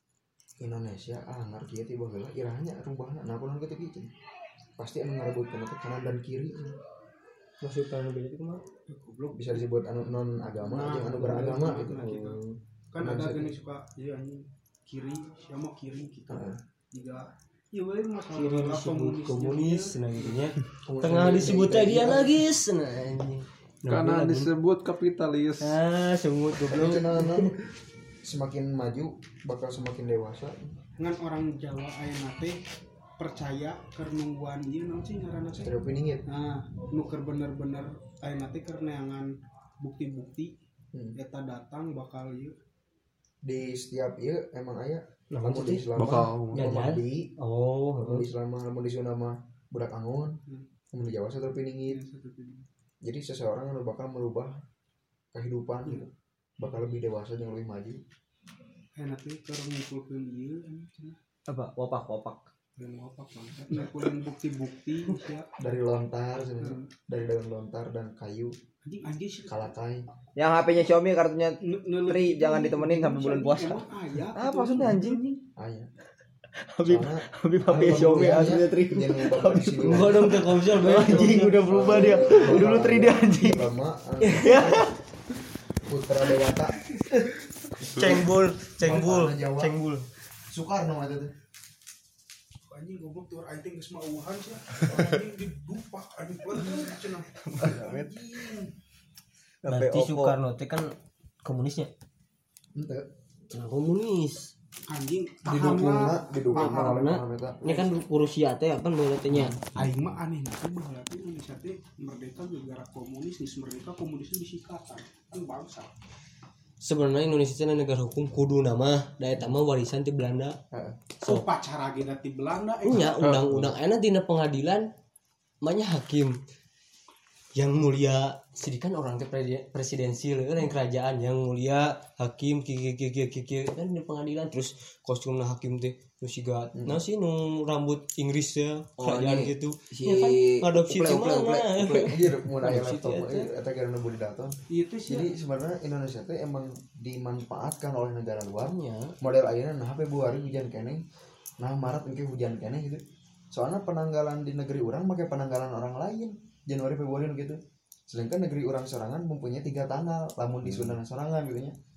Indonesia ah ngerti ya tiba heula irahnya rubahna nah kunaon kitu kitu pasti anu ngarebutkeun teh kanan dan kiri Maksud kalau beda itu mah. goblok bisa disebut anu non agama Nah, jeung anu beragama nah, gitu nah, gitu. kan Nah, ada gini suka iya anjing kiri siapa kiri kita Heeh. juga iya boleh masalah Kiri disebut komunis, nah. Komunis Tengah dan disebut dia lagi, nah ini. Karena disebut kapitalis. Ah, semut goblok. Semakin maju bakal semakin dewasa dengan orang Jawa aya nate percaya keur nungguan ieu naon sih teh stereopiningit nah nuker bener-bener aya nate keur neangan bukti-bukti Hmm. eta datang bakal ieu di setiap ieu emang aya Nah, lamun di Islam Bakal. Madi Oh, lamun di Islam lamun di Sunda mah budak angon Hmm. lamun di Jawa satu pilih. jadi seseorang anu bakal merubah kehidupan Hmm. gitu bakal lebih dewasa dan lebih maju keur ngumpulkeun ieu anjing cenah Apa? Wopak, wopak. Lain apa bangsat ngumpulin bukti-bukti ya dari lontar sebenarnya. Hmm. dari daun lontar dan kayu anjing anjing sih kalakai Yang HP-nya Xiaomi kartunya Tri, jangan ditemenin sampai bulan puasa. Gitu, maksudnya, anjing? ayah Habib soalnya Habib HP Xiaomi aslinya Tri. Enggak dong ke komsel, Bang. Anjing udah berubah dia. Dulu Tri dia anjing. lama putra dewata. Cengbul, cengbul, cengbul. Soekarno ada tuh. Anjing goblok tuh anjing geus mauhan sih. Anjing didupak anjing. Bener cenah anjing. Berarti Soekarno teh kan komunisnya. ente komunis. Anjing paham didukung lah. didukung oleh Paham, eta Ini kan Rusia teh kan berarti nya. aing mah aneh nanti bahwa Indonesia teh merdeka gara komunis nih merdeka komunisnya disikatan kan bangsa. Sebenarnya Indonesia teh negara hukum kudu nama daya tama warisan ti Belanda. So pacara di Belanda eh. Nya undang-undang enak dina pengadilan banyak hakim yang mulia sedih kan orang teh presiden- presidensil yang kerajaan. Yang mulia hakim kiki kiki kiki kan di pengadilan terus kostumnya hakim teh terus siga nah sih nu rambut Inggris ya Oh, kerajaan ini gitu. si ya kan ngadopsi itu nu daton. Itu sih. Jadi sebenarnya Indonesia teh emang dimanfaatkan oleh negara luar Nya, model ayeuna nah HP buari hujan kene nah Maret engke hujan kene gitu. Soalnya penanggalan di negeri orang pakai penanggalan orang lain Januari Februari gitu. Sedangkan negeri orang sorangan mempunyai tiga tanggal lamun di Sunda sorangan gitu nya.